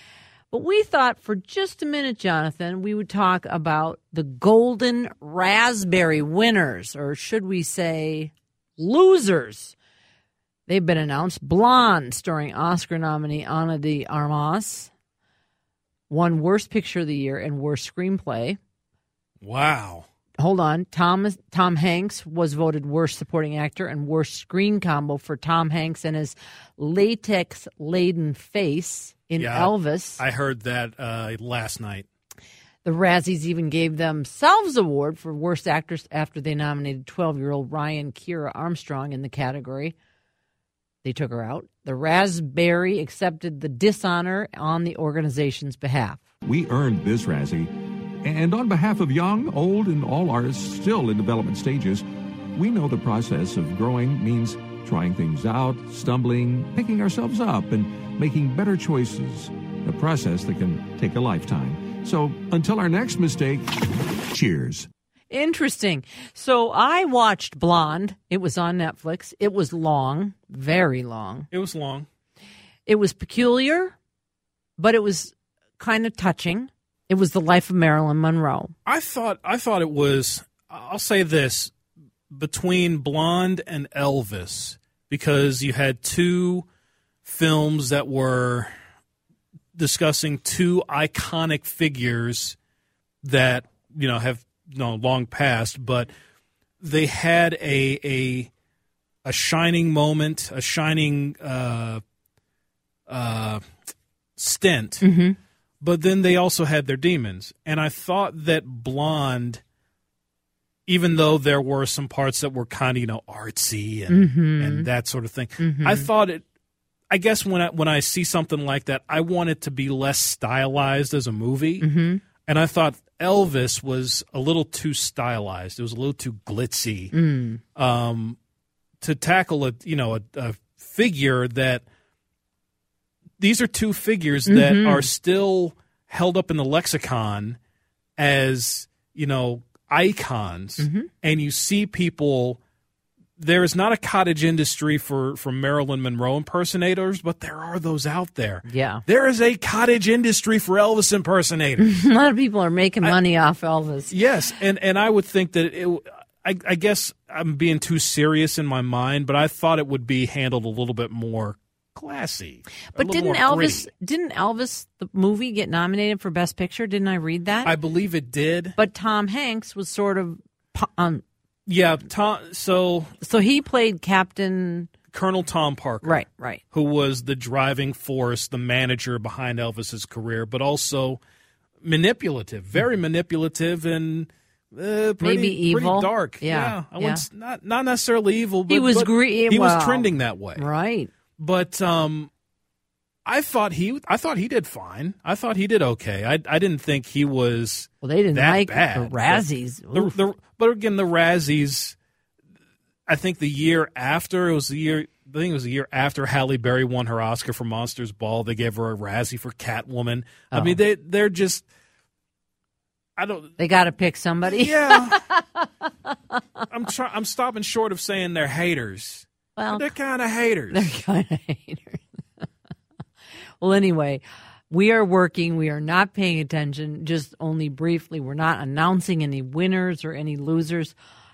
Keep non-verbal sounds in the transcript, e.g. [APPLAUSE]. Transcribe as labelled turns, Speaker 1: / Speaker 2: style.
Speaker 1: But we thought for just a minute, Jonathan, we would talk about the Golden Raspberry winners, or should we say losers? They've been announced. Blonde, starring Oscar nominee Ana de Armas, won Worst Picture of the Year and Worst Screenplay.
Speaker 2: Wow.
Speaker 1: Hold on. Tom Tom Hanks was voted worst supporting actor and worst screen combo for Tom Hanks and his latex laden face in
Speaker 2: Yeah,
Speaker 1: Elvis.
Speaker 2: I heard that uh, last night.
Speaker 1: The Razzies even gave themselves award for worst actress after they nominated 12-year-old Ryan Kiera Armstrong in the category. They took her out. The Raspberry accepted the dishonor on the organization's behalf.
Speaker 3: We earned this Razzie. And on behalf of young, old, and all artists still in development stages, we know the process of growing means trying things out, stumbling, picking ourselves up, and making better choices. A process that can take a lifetime. So until our next mistake, cheers.
Speaker 1: Interesting. So I watched Blonde. It was on Netflix. It was long, very long.
Speaker 2: It was long.
Speaker 1: It was peculiar, but it was kind of touching. It was the life of Marilyn Monroe.
Speaker 2: I thought I thought it was. I'll say this between Blonde and Elvis because you had two films that were discussing two iconic figures that you know have you know, long passed, but they had a a a shining moment, a shining uh, uh, stint.
Speaker 1: Mm-hmm.
Speaker 2: But then they also had their demons, and I thought that Blonde, even though there were some parts that were kind of you know artsy and
Speaker 1: Mhm.
Speaker 2: and that sort of thing,
Speaker 1: Mhm.
Speaker 2: I thought it. I guess when I when I see something like that, I want it to be less stylized as a movie.
Speaker 1: Mhm.
Speaker 2: And I thought Elvis was a little too stylized. It was a little too glitzy
Speaker 1: Mm.
Speaker 2: um, to tackle a you know a, a figure that these are two figures that
Speaker 1: Mhm.
Speaker 2: are still held up in the lexicon as you know icons,
Speaker 1: Mm-hmm.
Speaker 2: and you see people. There is not a cottage industry for for Marilyn Monroe impersonators, but there are those out there.
Speaker 1: Yeah.
Speaker 2: There is a cottage industry for Elvis impersonators. [LAUGHS]
Speaker 1: a lot of people are making money off Elvis.
Speaker 2: Yes, and and I would think that it. I, I guess I'm being too serious in my mind, but I thought it would be handled a little bit more classy.
Speaker 1: But didn't Elvis
Speaker 2: gritty.
Speaker 1: didn't Elvis the movie get nominated for best picture? Didn't I read that?
Speaker 2: I believe it did.
Speaker 1: But Tom Hanks was sort of um
Speaker 2: Yeah, Tom. So
Speaker 1: so he played Captain
Speaker 2: Colonel Tom Parker.
Speaker 1: Right, right.
Speaker 2: Who was the driving force, the manager behind Elvis's career, but also manipulative, very manipulative and uh, pretty,
Speaker 1: Maybe evil.
Speaker 2: pretty dark.
Speaker 1: Yeah,
Speaker 2: I
Speaker 1: yeah.
Speaker 2: not not necessarily evil. But,
Speaker 1: He was gre-
Speaker 2: He
Speaker 1: well,
Speaker 2: was trending that way,
Speaker 1: right?
Speaker 2: But um, I thought he I thought he did fine. I thought he did okay. I I didn't think he was.
Speaker 1: Well, they didn't like
Speaker 2: bad.
Speaker 1: the Razzies.
Speaker 2: The, the, but again, the Razzies. I think the year after it was the year. I think it was the year after Halle Berry won her Oscar for Monsters Ball. They gave her a Razzie for Catwoman. I
Speaker 1: Oh.
Speaker 2: mean, they they're just. I don't.
Speaker 1: They got to pick somebody.
Speaker 2: Yeah. [LAUGHS] I'm try, I'm stopping short of saying they're haters.
Speaker 1: Well,
Speaker 2: they're kind of [LAUGHS] haters.
Speaker 1: They're kind of haters. [LAUGHS] well, anyway, we are working. We are not paying attention, just only briefly. We're not announcing any winners or any losers.